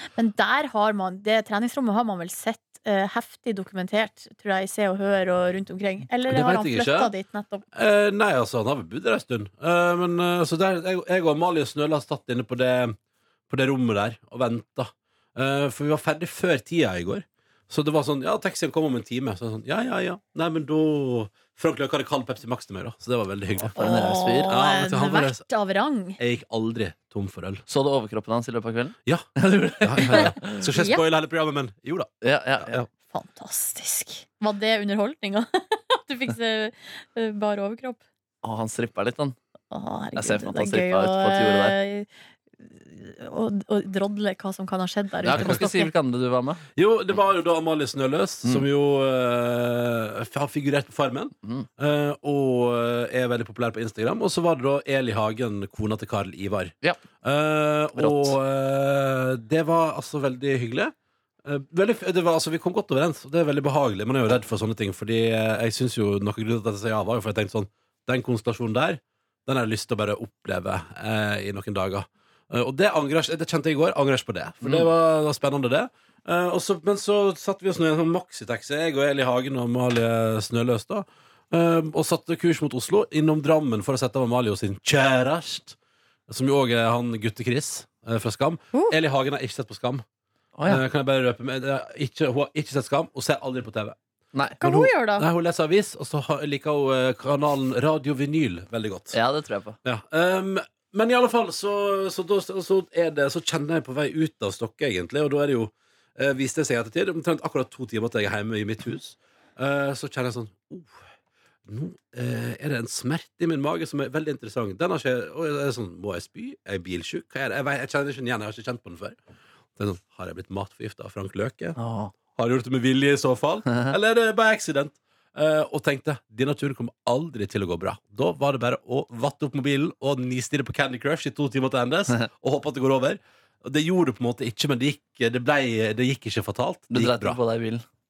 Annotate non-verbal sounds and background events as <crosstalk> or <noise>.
Men der har man Det treningsrommet har man vel sett eh, heftig dokumentert, tror jeg, i Se og Hør og rundt omkring. Eller Det vet har han jeg ikke. flytta dit nettopp? Eh, nei, altså, han har vel bodd der en stund. Eh, men eh, så der, jeg, jeg og Amalie Snøla satt inne på det, på det rommet der og venta. Eh, for vi var ferdig før tida i går. Så det var sånn Ja, taxien kom om en time. Så jeg sånn, ja, ja, ja. Nei, men da Frank Løke hadde kald Pepsi Max til meg, da. Så det var veldig hyggelig. For en raus fyr. Åh, Ja, vet du, en han var raus. vert av rang. Jeg gikk aldri tom for øl. Så du overkroppen hans i løpet av kvelden? Ja. ja, ja, <laughs> ja. Skal ikke Ja. spoile hele programmet, men jo da. Ja, ja, Ja. ja. Fantastisk. Var det underholdninga? <laughs> At du fikk se eh, bar overkropp? Å, han strippa litt, han. Å, herregud, Jeg ser for det meg er gøy at han strippa å, ut på et jorde eh, å- å drodle hva som kan ha skjedd der Ja, kan ute. ikke på si stokken. hvilke andre du var med? Jo, det var jo da Amalie Snøløs, Mm. som jo eh, har figurert på Farmen. Mm. eh, og eh, er veldig populær på Instagram. Og så var det da Eli Hagen, kona til Karl Ivar. Ja. Eh, Rått. og eh, det var altså veldig hyggelig. Eh, Veldig, f- det var, altså, vi kom godt overens, og det er veldig behagelig. Man er jo redd for sånne ting, Fordi eh, jeg synes jo noe grunn til at jeg sa ja, var jo for jeg tenkte sånn Den konstellasjonen der, den har jeg lyst til å bare oppleve eh, i noen dager. Eh, og det angrer jeg Det kjente jeg i går. Angrer jeg ikke på det. For det Mm. var, det var spennende, det. Eh, og så, men så satte vi oss nå i en sånn maxitaxi, jeg og Eli Hagen og Amalie Snøløs, da. eh, og satte kurs mot Oslo, innom Drammen for å sette av Amalie og sin kjæreste. Som jo òg er han gutte-Chris eh, fra Skam. Uh. Eli Hagen har ikke sett på Skam. Oh. Å, ja. Eh, Kan jeg bare røpe med det er ikke, Hun har ikke sett Skam, hun ser aldri på TV. Nei. Hva Men hun hun- gjør da? Nei, Hun leser avis, og så har- liker hun eh, kanalen Radio Vinyl veldig godt. ja, det tror jeg på. Ja, ehm, men i alle fall, så, så, da, så, er det, så kjenner jeg på vei ut av Stokke, egentlig. Og da er det jo, eh, viste det seg i ettertid, omtrent akkurat to timer til jeg er hjemme i mitt hus. Eh, så kjenner jeg sånn oh, Nå eh, er det en smerte i min mage som er veldig interessant. Den har ikke jeg- og jeg er sånn, Må jeg spy? Er jeg bilsjuk? Hva er det? Jeg, vet, jeg kjenner ikke den igjen. Jeg har ikke kjent på den før. Det er sånn, har jeg blitt matforgifta av Frank Løke? Har jeg gjort det med vilje i så <laughs> fall? Eller er det bare accident? Eh, og tenkte denne turen kommer aldri til å gå bra. Da var det bare å vatte opp mobilen og nistirre på Candy Crush i to timer til <laughs> endes og håpe at det går over. Og Det gjorde det på en måte ikke, men det gikk, det ble, det gikk ikke fatalt. Det Du gikk dreit bra. på deg i bilen.